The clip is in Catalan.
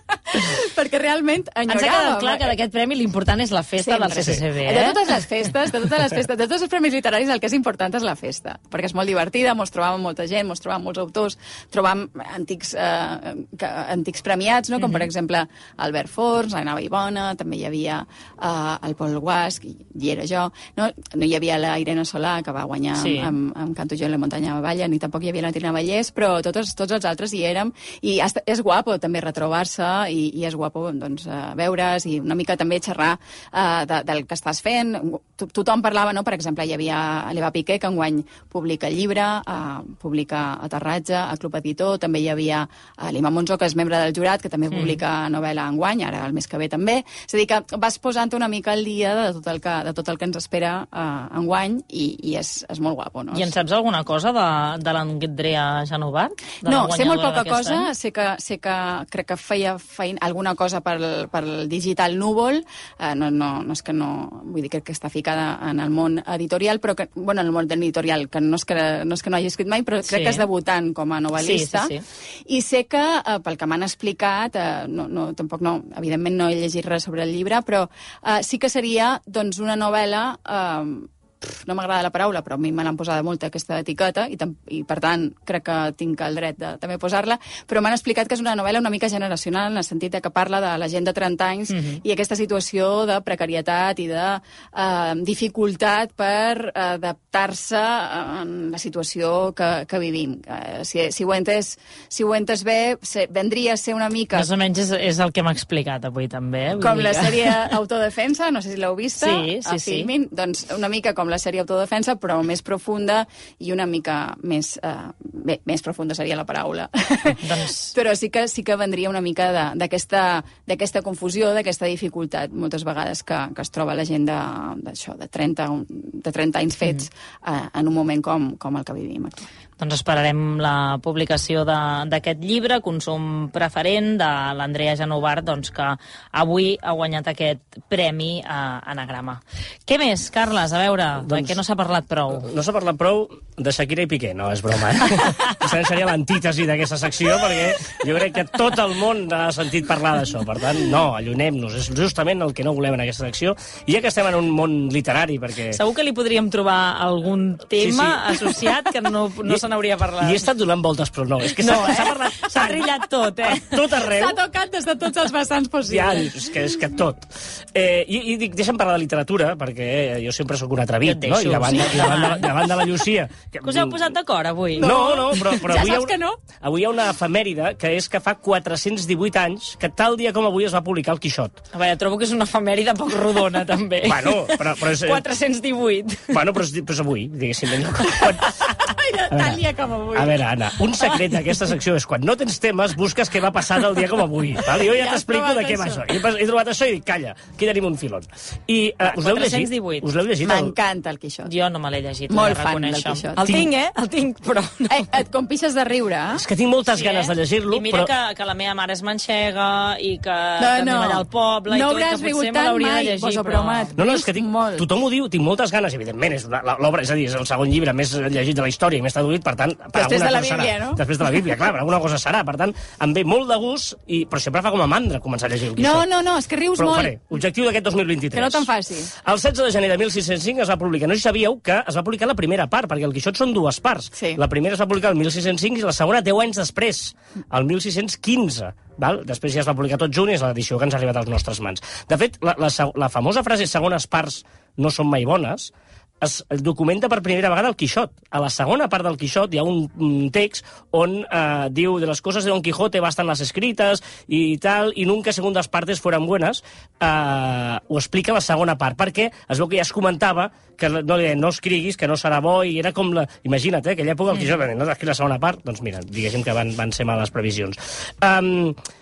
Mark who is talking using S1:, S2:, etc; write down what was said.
S1: Perquè realment
S2: Ens ha quedat clar que d'aquest premi l'important és la festa del
S1: Sempre.
S2: CCCB,
S1: De
S2: eh?
S1: totes les festes, de totes les festes, de tots els premis literaris, el que és important és la festa, perquè és molt divertida, mos trobàvem amb molta gent, mos trobàvem molts autors, trobàvem antics, eh, que, antics premiats, no? com per exemple Albert Forns, la Nava Ibona, també hi havia eh, el Pol Guasc, i hi era jo, no? no hi havia la Irene Solà, que va guanyar
S2: Sí.
S1: sí. amb, amb Canto jo en la muntanya de Valla, ni tampoc hi havia la Tina Vallès, però tots, tots els altres hi érem, i és guapo també retrobar-se, i, i és guapo doncs, eh, veure's, i una mica també xerrar eh, de, del que estàs fent. To tothom parlava, no? per exemple, hi havia l'Eva Piqué, que enguany publica llibre, eh, publica Aterratge, a Club Editor, també hi havia eh, l'Ima Monzó, que és membre del jurat, que també
S2: Mm.
S1: publica novel·la enguany, ara el mes que ve també. És a dir, que vas posant una mica al dia de tot el que, de tot el que ens espera eh, enguany, i, i és, és molt guapo. No?
S2: I en saps alguna cosa de, de l'Andrea Janovat?
S1: No, sé molt poca cosa,
S2: any?
S1: sé que, sé que crec que feia feina, alguna cosa pel, pel digital núvol, eh, no, no, no és que no, vull dir, crec que està ficada en el món editorial, però que, bueno, en el món editorial, que no és que no, és que no hagi escrit mai, però crec
S2: Sí.
S1: que és debutant com a novel·lista.
S2: Sí, sí,
S1: I sé que, eh, pel que m'han explicat, eh, no, no, tampoc no, evidentment no he llegit res sobre el llibre, però eh, sí que seria doncs, una novel·la eh, pf, no m'agrada la paraula, però a mi me l'han posada molt aquesta etiqueta i, i per tant crec que tinc el dret de també posar-la, però m'han explicat que és una novel·la una mica generacional en el sentit que parla de la gent de 30 anys
S2: Mhm.
S1: i aquesta situació de precarietat i de eh, dificultat per adaptar-se en la situació que, que vivim. Eh, si, si, ho he entès, si ho he entès bé, se, vendria a ser una mica
S2: Més o menys és, és el que m'ha explicat avui també. eh? Vull
S1: com
S2: dir
S1: la sèrie Autodefensa, no sé si l'heu vista,
S2: Sí, sí,
S1: a
S2: sí.
S1: Filmin, doncs una mica com la sèrie Autodefensa, però més profunda i una mica més... Uh, bé, més profunda seria la paraula.
S2: Doncs-
S1: però sí que sí que vendria una mica de- d'aquesta confusió, d'aquesta dificultat, moltes vegades que, que es troba la gent de, d'això, de, 30, un- de 30 anys fets
S2: Mm.
S1: uh, en un moment com, com el que vivim actualment.
S2: Doncs esperarem la publicació de- d'aquest llibre, Consum preferent, de l'Andrea Genovart, doncs, que avui ha guanyat aquest premi a Anagrama. Què més, Carles? A veure, doncs, de què no s'ha parlat prou?
S3: No s'ha parlat prou de Shakira i Piqué, no, és broma. Eh? Seria l'antítesi d'aquesta secció, perquè jo crec que tot el món ha sentit parlar d'això. Per tant, no, allunem-nos. És justament el que no volem en aquesta secció. I ja que estem en un món literari, perquè...
S2: Segur que li podríem trobar algun tema
S3: Sí, sí.
S2: associat que no, no se n'hauria parlat.
S3: I he estat donant voltes, però no. És que
S2: No,
S3: s'ha
S2: eh?
S3: s'ha parlat...
S2: S'ha trillat tot, eh?
S3: Tot arreu.
S1: S'ha tocat des de tots els vessants
S3: Ja,
S1: possibles.
S3: és que, és que tot. Eh, i, I dic, deixa'm parlar de literatura, perquè eh, jo sempre sóc un atrevit, no? I davant,
S2: sí.
S3: davant, de, davant de la Llucia... Que,
S2: Que us heu posat d'acord avui?
S3: No, no, però, però
S1: Ja
S3: avui, ha
S1: saps
S3: un-
S1: que no?
S3: avui hi ha una efemèride que és que fa 418 anys que tal dia com avui es va publicar el Quixot.
S2: A veure, trobo que és una efemèride poc rodona, també.
S3: Bueno, però, però és...
S2: 418.
S3: Bueno, però és, però és avui, diguéssim. No? Quan,
S1: Tal dia com avui.
S3: a veure, Anna, un secret d'aquesta secció és quan no tens temes, busques què va passar del dia com avui. Val? Jo ja,
S1: Ja
S3: t'explico de què va
S1: això.
S3: això. He, trobat això i dic, calla, aquí tenim un filon. I uh, us l'heu llegit?
S2: 418.
S3: Us l'heu llegit? el-
S1: M'encanta el Quixot.
S2: Jo no me l'he llegit,
S1: Molt
S2: he de
S1: fan del. Quixot.
S2: El tinc, eh? El tinc, però... No.
S1: Eh, et compixes de riure, eh?
S3: És que tinc moltes ganes de llegir-lo,
S2: I mira
S3: però...
S2: que, que la meva mare és manxega i que
S1: No, no.
S2: allà al poble
S1: No
S2: i tot, que potser me
S1: tant
S2: l'hauria de llegir, però...
S1: promet.
S3: No, no, és que tinc,
S1: Molt.
S3: tothom ho diu, tinc moltes ganes, evidentment, és una- l'obra, és a dir, és el segon llibre més llegit de la història i més traduït, per tant... Per
S1: Després de la Bíblia,
S3: serà.
S1: no?
S3: Després de la Bíblia, clar, per alguna cosa serà, per tant, em ve molt de gust, i, però sempre fa com a mandra començar a llegir el
S1: No,
S3: Quixot.
S1: no, no, és que rius
S3: Però
S1: molt.
S3: faré. Objectiu d'aquest 2023.
S1: Que no te'n faci.
S3: El 16 de gener de 1605 es va publicar. No si sabíeu que es va publicar la primera part, perquè el Quixot són dues parts.
S1: Sí.
S3: La primera es va publicar el 1605 i la segona 10 anys després, el 1615. Val? Després ja es va publicar tot junt i és l'edició que ens ha arribat als nostres mans. De fet, la, la, la famosa frase segones parts no són mai bones es documenta per primera vegada el Quixot. A la segona part del Quixot hi ha un, un text on eh, diu de les coses de Don Quijote bastan las escritas i tal, i nunca segundas partes fueran buenas, eh, ho explica la segona part, perquè es veu que ja es comentava que no, no escriguis, que no serà bo, i era com la... Imagina't, eh, aquella època el Quixot, no escrit la segona part, doncs mira, diguéssim que van, van ser males previsions. Um,